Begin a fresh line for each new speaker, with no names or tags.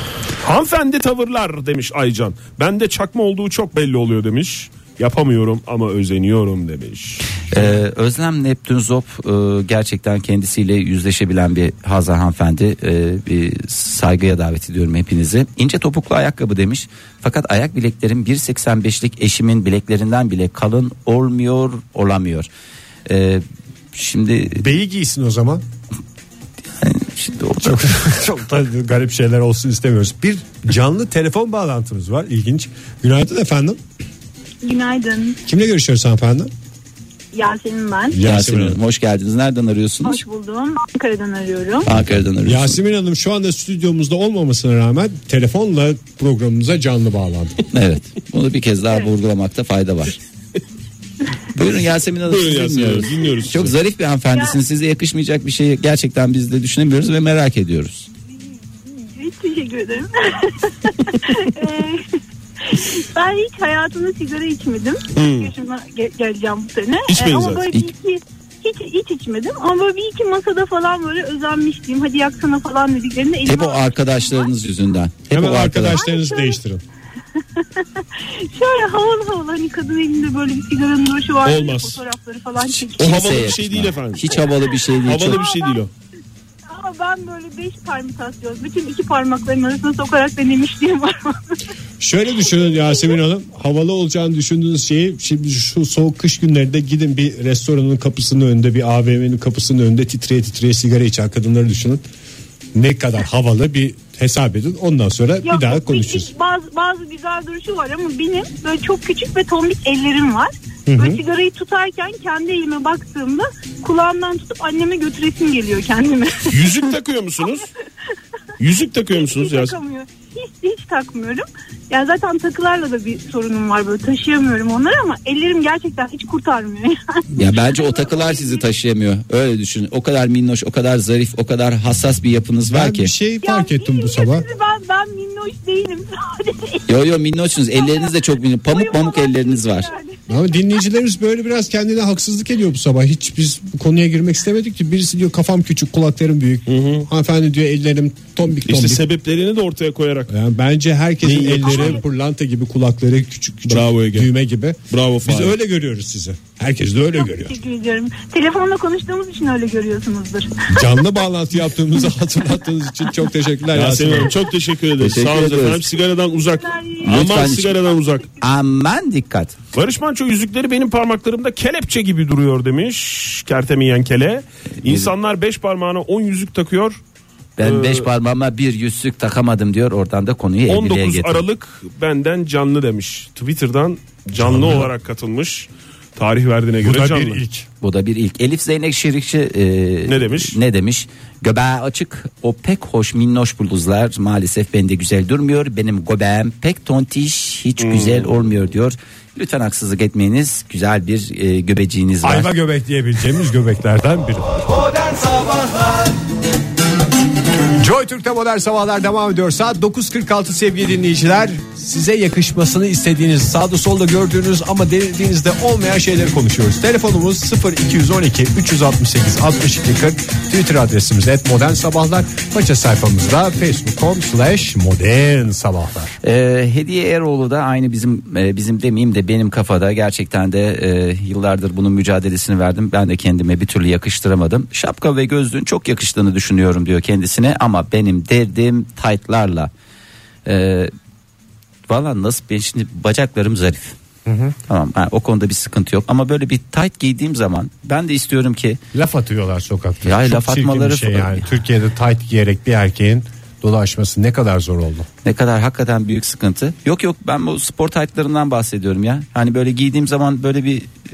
Hanımefendi tavırlar demiş Aycan. Bende çakma olduğu çok belli oluyor demiş. Yapamıyorum ama özeniyorum demiş.
Ee, Özlem Neptün Zop e, gerçekten kendisiyle yüzleşebilen bir Hazar hanımefendi. E, bir saygıya davet ediyorum hepinizi. İnce topuklu ayakkabı demiş. Fakat ayak bileklerim 1.85'lik eşimin bileklerinden bile kalın olmuyor olamıyor. Ee, şimdi,
Beyi giysin o zaman.
şimdi o da-
Çok da garip şeyler olsun istemiyoruz. Bir canlı telefon bağlantımız var. İlginç. Günaydın efendim.
Günaydın.
Kimle görüşüyoruz hanımefendi?
Yasemin ben.
Yasemin Hanım hoş geldiniz. Nereden arıyorsunuz?
Hoş buldum. Ankara'dan arıyorum.
Ankara'dan arıyorsunuz.
Yasemin Hanım şu anda stüdyomuzda olmamasına rağmen telefonla programımıza canlı bağlandı.
Evet. Bunu bir kez daha vurgulamakta fayda var. Buyurun Yasemin Hanım.
Buyurun
sizi
Yasemin Hanım, dinliyoruz sizi.
Çok zarif bir hanımefendisiniz. Size yakışmayacak bir şeyi gerçekten biz de düşünemiyoruz ve merak ediyoruz.
Hiç teşekkür ederim. Eee, ben hiç hayatımda sigara içmedim. Yaşıma ge- geleceğim bu sene.
İçmeyin
Eee, ama
zaten.
böyle bir iki, hiç, hiç içmedim. Ama böyle bir iki masada falan böyle özenmiştim. Hadi yaksana falan dediklerinde elime
Hep o
almıştım.
arkadaşlarınız yüzünden. Hep
Hemen
o arkadaş.
arkadaşlarınızı değiştirin.
Şöyle havalı havalı hani kadın elinde böyle bir sigaranın duruşu var.
Olmaz.
Fotoğrafları falan çekiyor.
O havalı
Kimseye
bir şey değil
yakışmaz.
efendim.
Hiç havalı bir şey değil.
Havalı
Çok-
bir şey değil o.
Ama ben böyle beş permütasyon. Bütün iki parmaklarımın arasına sokarak denemişliğim var.
Şöyle düşünün Yasemin Hanım. Havalı olacağını düşündüğünüz şeyi şimdi şu soğuk kış günlerinde gidin bir restoranın kapısının önünde bir AVM'nin kapısının önünde titreye titreye sigara içen kadınları düşünün. Ne kadar havalı bir hesap edin. Ondan sonra bir daha
bir-
konuşuruz.
bir- bazı, bazı güzel duruşu var ama benim böyle çok küçük ve tombik ellerim var. Böyle sigarayı tutarken kendi elime baktığımda kulağımdan tutup anneme götüresim geliyor kendimi.
Yüzük takıyor musunuz? Yüzük takıyor musunuz
hiç
Yasemin?
takamıyorum. Hiç, hiç takmıyorum. Yani zaten takılarla da bir sorunum var böyle taşıyamıyorum onları ama ellerim gerçekten hiç kurtarmıyor. yani.
şey
Ya bence o takılar sizi taşıyamıyor. Öyle düşünün. O kadar minnoş, o kadar zarif, o kadar hassas bir yapınız var
Ben
ki.
bir şey fark
Yani
ettim bu
bilmiyorum,
sabah.
Ben, ben minnoş değilim sadece.
Yo yo minnoşsunuz. Elleriniz de çok minnoş. Pamuk pamuk elleriniz var.
Yani.
Ama dinleyicilerimiz böyle biraz kendine haksızlık ediyor bu sabah. Hiç biz bu konuya girmek istemedik ki. Birisi diyor kafam küçük, kulaklarım büyük. Hanımefendi diyor ellerim tombik tombik.
İşte sebeplerini de ortaya koyarak.
Yani bence herkesin
Neyi
elleri pırlanta gibi kulakları küçük küçük
Bravo Ege.
düğme gibi.
Bravo
Biz
Fahir.
öyle görüyoruz sizi. Herkes de öyle
Çok
görüyor.
teşekkür ediyorum. Telefonla konuştuğumuz için öyle görüyorsunuzdur.
Canlı bağlantı yaptığımızı hatırlattığınız için çok teşekkürler
Yasemin
Yasemin.
Hanım çok teşekkür ederiz.
Teşekkür
Sağ olun
ederiz.
efendim. Sigaradan uzak.
Lütfen
Aman
hiç-
sigaradan uzak.
Aman dikkat.
Barış Manço yüzükleri benim parmaklarımda kelepçe gibi duruyor demiş. Kertemeyen kele. İnsanlar beş parmağına 10 yüzük takıyor.
Ben
Ee,
beş parmağıma bir yüzsük takamadım diyor. Oradan da konuyu evliliğe
19
getirdi.
Aralık benden canlı demiş. Twitter'dan canlı, olarak katılmış. Tarih verdiğine
Bu
göre
da
canlı.
bir ilk.
Bu da bir ilk. Elif Zeynep Şirikçi e,
Ne demiş?
Ne demiş? Göbeği açık. O pek hoş minnoş buluzlar maalesef bende güzel durmuyor. Benim göbeğim pek tontiş, hiç
Hmm.
güzel olmuyor diyor. Lütfen haksızlık etmeyiniz. Güzel bir e, göbeciğiniz var.
Ayva göbek diyebileceğimiz göbeklerden biri. Joy Türk'te modern sabahlar devam ediyor. Saat 9.46 sevgili dinleyiciler. Size yakışmasını istediğiniz, sağda solda gördüğünüz ama denediğinizde olmayan şeyleri konuşuyoruz. Telefonumuz 0212 368 62 40. Twitter adresimiz et modern sabahlar. Faça sayfamızda facebook.com slash modern sabahlar.
Ee, Hediye Eroğlu da aynı bizim e, bizim demeyeyim de benim kafada gerçekten de e, yıllardır bunun mücadelesini verdim. Ben de kendime bir türlü yakıştıramadım. Şapka ve gözlüğün çok yakıştığını düşünüyorum diyor kendisine ama benim derdim taytlarla. Ee, Valla nasıl ben şimdi bacaklarım zarif. Tamam ha, o konuda bir sıkıntı yok ama böyle bir tayt giydiğim zaman ben de istiyorum ki
Laf atıyorlar sokakta.
Ya
Çok
laf
çirkin bir
atmaları
şey
falan.
yani. Türkiye'de tight giyerek bir erkeğin Dolu aşması ne kadar zor oldu.
Ne kadar hakikaten büyük sıkıntı. Yok yok ben bu spor taytlarından bahsediyorum ya. Hani böyle giydiğim zaman böyle bir